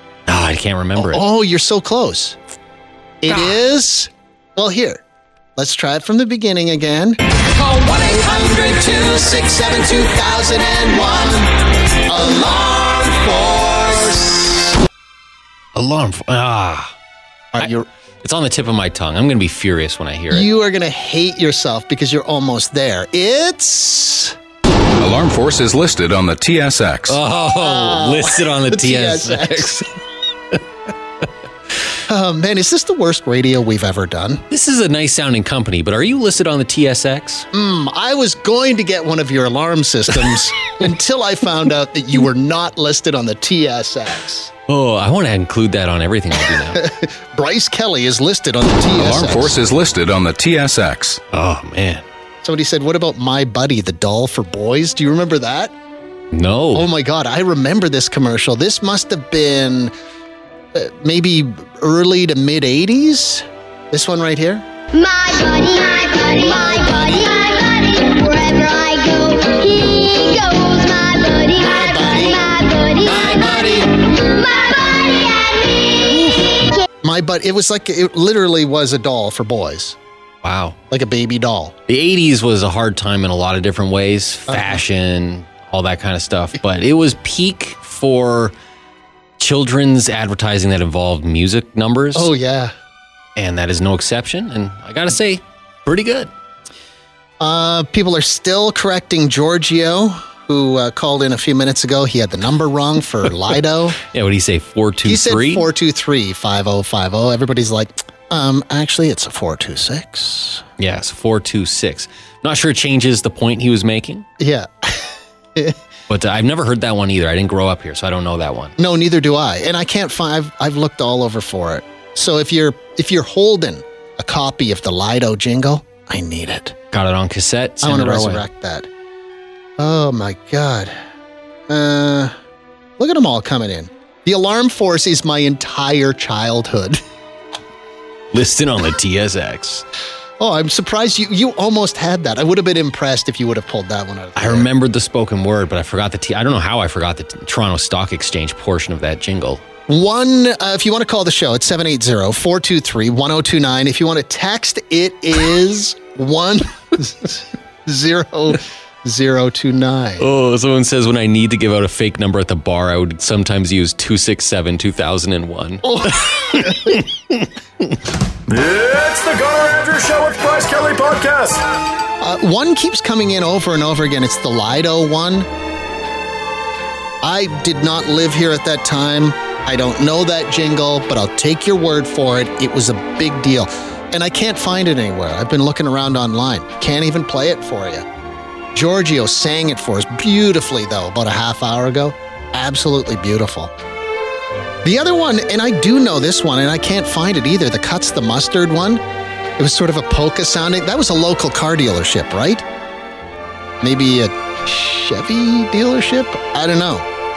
Ah, I can't remember it. Oh, you're so close. It is. Well, here. Let's try it from the beginning again. Call 1 800 267 2001 alarm force. Alarm for. Ah. All right, you're, It's on the tip of my tongue. I'm going to be furious when I hear it. you are going to hate yourself because you're almost there. It's Alarm Force is listed on the TSX. Oh. oh, listed on the, TSX. Oh, man, is this the worst radio we've ever done? This is a nice sounding company, but are you listed on the TSX? Mm, I was going to get one of your alarm systems until I found out that you were not listed on the TSX. Oh, I want to include that on everything I do now. Bryce Kelly is listed on the TSX. Alarm Force is listed on the TSX. Oh, man. Somebody said, What about My Buddy, the doll for boys? Do you remember that? No. Oh my God, I remember this commercial. This must have been uh, maybe early to mid 80s. This one right here. My buddy, my buddy, my buddy, my buddy. Wherever I go, he goes. My buddy, my buddy, my buddy, my buddy, my buddy and me. My Buddy, it was like, it literally was a doll for boys, Wow. like a baby doll. The 80s was a hard time in a lot of different ways Uh-huh. fashion, all that kind of stuff. But it was peak for children's advertising that involved music numbers. Oh, yeah. And that is no exception. And I got to say, pretty good. Uh, people are still correcting Giorgio, who uh, called in a few minutes ago. He had the number wrong for Lido. Yeah, what do you say? he said 423? 423 5050. Everybody's like, um, actually, it's a 426. Yes, 426. Not sure it changes the point he was making, Yeah. but uh, I've never heard that one either. I didn't grow up here, so I don't know that one. No, neither do I. And I can't find. I've, I've looked all over for it. So if you're if you're holding a copy of the Lido jingle, I need it. Got it on cassette. I send want it to our way. resurrect that. Oh my god. Uh, look at them all coming in. The alarm force is my entire childhood. Listed on the TSX. Oh, I'm surprised you you almost had that. I would have been impressed if you would have pulled that one out. Of the I remembered the spoken word, but I forgot the T. I don't know how I forgot the t- Toronto Stock Exchange portion of that jingle. One, uh, if you want to call the show, it's 780 423 1029. If you want to text, it is 10029. Oh, someone says when I need to give out a fake number at the bar, I would sometimes use 267 2001. It's the Garner Andrews Show with Bryce Kelly Podcast. Uh, one keeps coming in over and over again. It's the Lido one. I did not live here at that time. I don't know that jingle, but I'll take your word for it. It was a big deal. And I can't find it anywhere. I've been looking around online. Can't even play it for you. Giorgio sang it for us beautifully, though, about a half hour ago. Absolutely beautiful. The other one, and I do know this one, and I can't find it either the Cuts the Mustard one. It was sort of a polka sounding. That was a local car dealership, right? Maybe a Chevy dealership? I don't know.